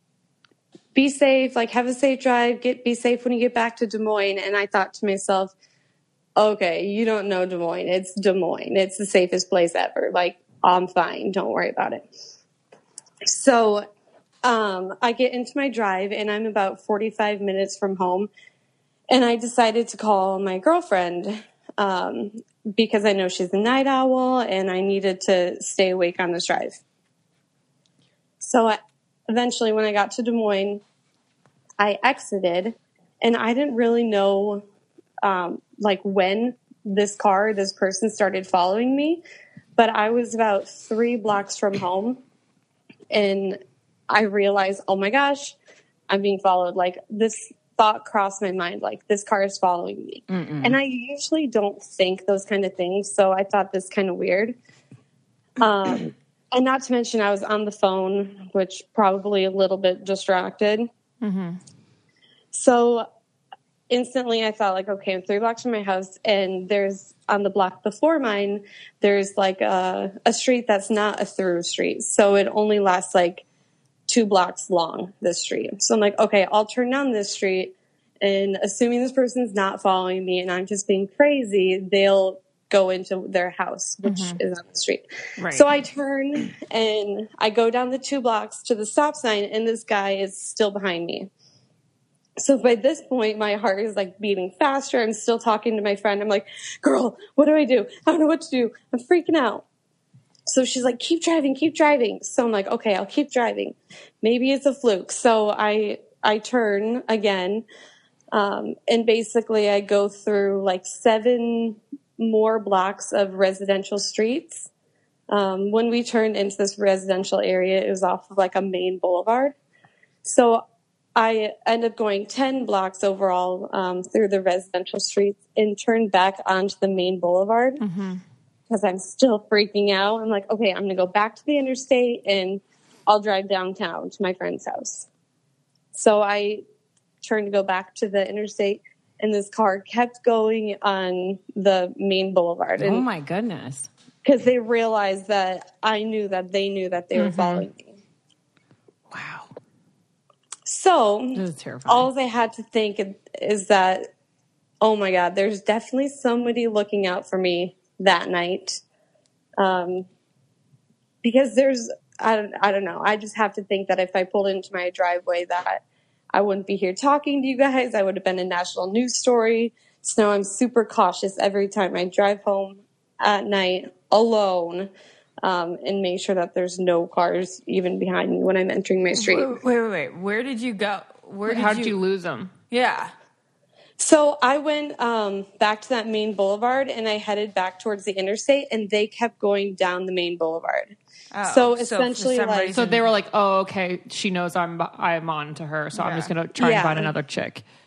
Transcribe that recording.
be safe, like have a safe drive, get be safe when you get back to Des Moines. And I thought to myself, okay, you don't know Des Moines. It's Des Moines. It's the safest place ever. Like, I'm fine. Don't worry about it. So um, I get into my drive and I'm about 45 minutes from home. And I decided to call my girlfriend um, because I know she's a night owl and I needed to stay awake on this drive. So I, eventually, when I got to Des Moines, I exited and I didn't really know um, like when this car, this person started following me, but I was about three blocks from home and I realized, oh my gosh, I'm being followed. Like this thought crossed my mind, like this car is following me. And I usually don't think those kind of things, so I thought this kind of weird. Um, and not to mention, I was on the phone, which probably a little bit distracted. So instantly I thought like, okay, I'm three blocks from my house and there's on the block before mine, there's like a, a street that's not a through street. So it only lasts like two blocks long, this street. So I'm like, okay, I'll turn down this street and assuming this person's not following me and I'm just being crazy, they'll go into their house, which is on the street. Right. So I turn and I go down the two blocks to the stop sign and this guy is still behind me. So by this point, my heart is like beating faster. I'm still talking to my friend. I'm like, girl, what do I do? I don't know what to do. I'm freaking out. So she's like, keep driving, keep driving. So I'm like, okay, I'll keep driving. Maybe it's a fluke. So I I turn again, um, and basically I go through like seven more blocks of residential streets. Um, when we turned into this residential area, it was off of like a main boulevard. So I end up going 10 blocks overall um, through the residential streets and turned back onto the main boulevard because I'm still freaking out. I'm like, okay, I'm going to go back to the interstate and I'll drive downtown to my friend's house. So I turned to go back to the interstate and this car kept going on the main boulevard. Oh And my goodness. because they realized that I knew that they knew that they were following me. Wow. That So was terrifying. all they had to think is that, oh my God, there's definitely somebody looking out for me that night. Um, because there's, I don't, I don't know. I just have to think that if I pulled into my driveway that I wouldn't be here talking to you guys. I would have been a national news story. So now I'm super cautious every time I drive home at night alone. Um, and make sure that there's no cars even behind me when I'm entering my street. Wait, wait, wait, wait. Where did you go? Where did How you, did you lose them? Yeah. So I went um, back to that main boulevard and I headed back towards the interstate, and they kept going down the main boulevard. Oh, so so for essentially, some like, reason- So they were like, "Oh, okay, she knows I'm I'm on to her, so I'm just gonna try Yeah. and find another chick."